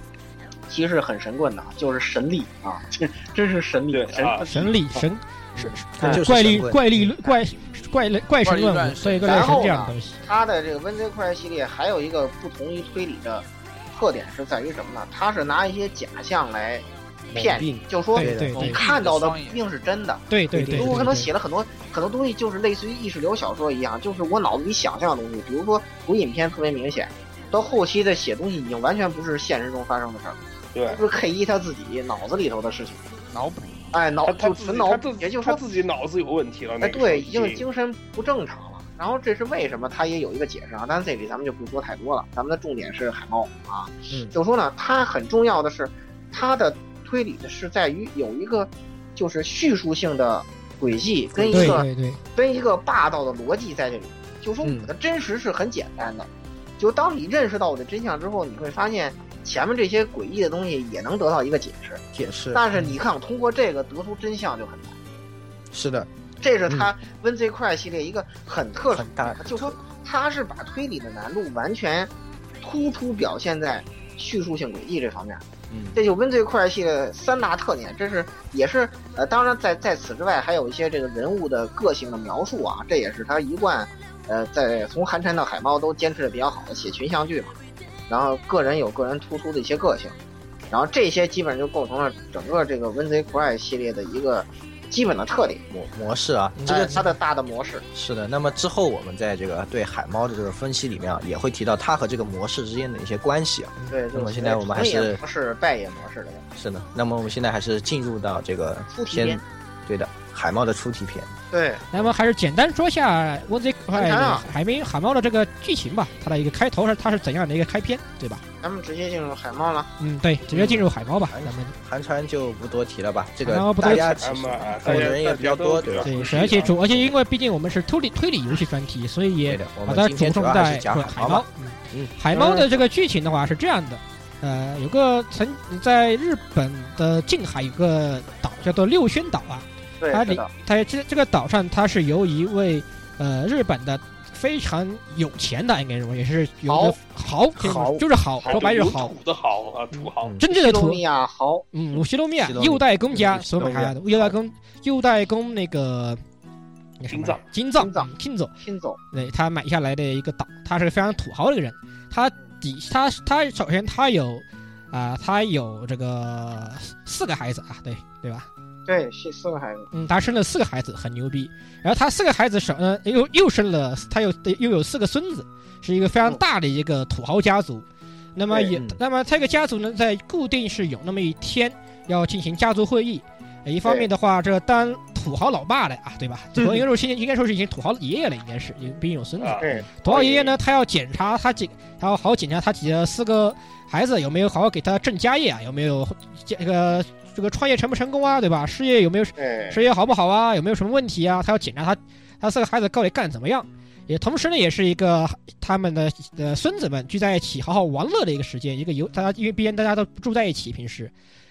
其实很神棍的，就是神力啊， 这真是神力对，神啊神力神是这就是怪力神棍怪力怪怪怪神乱舞，所以怪力神这样的东西。它的这个 w i n d a y Cry 系列还有一个不同于推理的特点是在于什么呢？它是拿一些假象来骗你，就说对对你对看到的不一定是真的。对对对，如果可能写了很多很多东西，就是类似于意识流小说一样，就是我脑子里想象的东西。比如说鬼影片特别明显，到后期的写东西已经完全不是现实中发生的事儿， 对，就是 K 一他自己脑子里头的事情，脑补哎，脑他他就自纯己脑他补自，己也就是他说，自己脑子有问题了，哎，那个时候对，已已经精神不正常了。然后这是为什么？他也有一个解释啊，但是这里咱们就不说太多了，咱们的重点是海猫啊。嗯就说呢，它很重要的是，它的推理的是在于有一个就是叙述性的轨迹跟一对个对嗯对，跟一个霸道的逻辑在这里，就说我的真实是很简单的，就当你认识到我的真相之后，你会发现前面这些诡异的东西也能得到一个解释，解释但是你看我通过这个得出真相就很难，是的，这是他 w i n z Cry 系列一个很特殊很大的，就说他是把推理的难度完全突出表现在叙述性诡计这方面。嗯，这就温最快系列三大特点，这是也是呃，当然在在此之外，还有一些这个人物的个性的描述啊，这也是他一贯呃在从寒蝉到海猫都坚持的比较好的写群像剧嘛。然后个人有个人突出的一些个性，然后这些基本上就构成了整个这个温 c 快系列的一个基本的特点，模模式啊，这嗯这个是它的大的模式。是的，那么之后我们在这个对海猫的这个分析里面啊，也会提到它和这个模式之间的一些关系啊。对，那就么是现在我们还成也是模式败也模式的是的，那么我们现在还是进入到这个出题先篇，对的，海猫的出题篇。对，那么还是简单说下《温 y 快看看啊海明海猫》的这个剧情吧，它的一个开头是它是怎样的一个开篇，对吧？咱们直接进入海猫了。嗯，对，直接进入海猫吧，嗯咱们寒川就不多提了吧，这海猫个不多大提家其那实么啊懂大的家人也比较多，对吧？对，是啊而且主而且因为毕竟我们是推理推理游戏专题，所以也对的，我把们它今着天主重要还在是讲对海海猫猫嘛。。嗯嗯，海猫的这个剧情的话是这样的，呃，有个曾在日本的近海有个岛叫做六轩岛啊，对它，是里的，它这这个岛上它是由一位呃日本的非常有钱的，应该说也是有豪豪就是豪，还说白嗯就是有豪土，的好啊，土豪。真正的西土多米亚豪，嗯，西罗米亚西罗米亚右代公家嗯所买西罗米下亚的，右代公右代公那个。那什么金藏，金藏，金藏嗯金藏，亲走，对他买下来的一个岛，他是个非常土豪的一个人。他底他他首先他有啊、他有这个四个孩子啊，对对吧？对，是四个孩子，嗯，他生了四个孩子，很牛逼。然后他四个孩子手呃又又生了，他又又有四个孙子，是一个非常大的一个土豪家族。那么也嗯那么这个家族呢，在固定是有那么一天要进行家族会议。呃一方面的话，这当土豪老爸的啊，对吧？土豪应该说是应该说是已经土豪爷爷了，应该是有毕竟有孙子。啊，对，土豪爷爷呢，他要检查他几，他要好好检查他几个四个孩子有没有好好给他挣家业啊，有没有这个这个创业成不成功啊，对吧？事业有没有哎，事业好不好啊？有没有什么问题啊？他要检查他他四个孩子到底干得怎么样。也同时呢，也是一个他们的呃孙子们聚在一起好好玩乐的一个时间，一个游大家因为毕竟大家都住在一起，平时，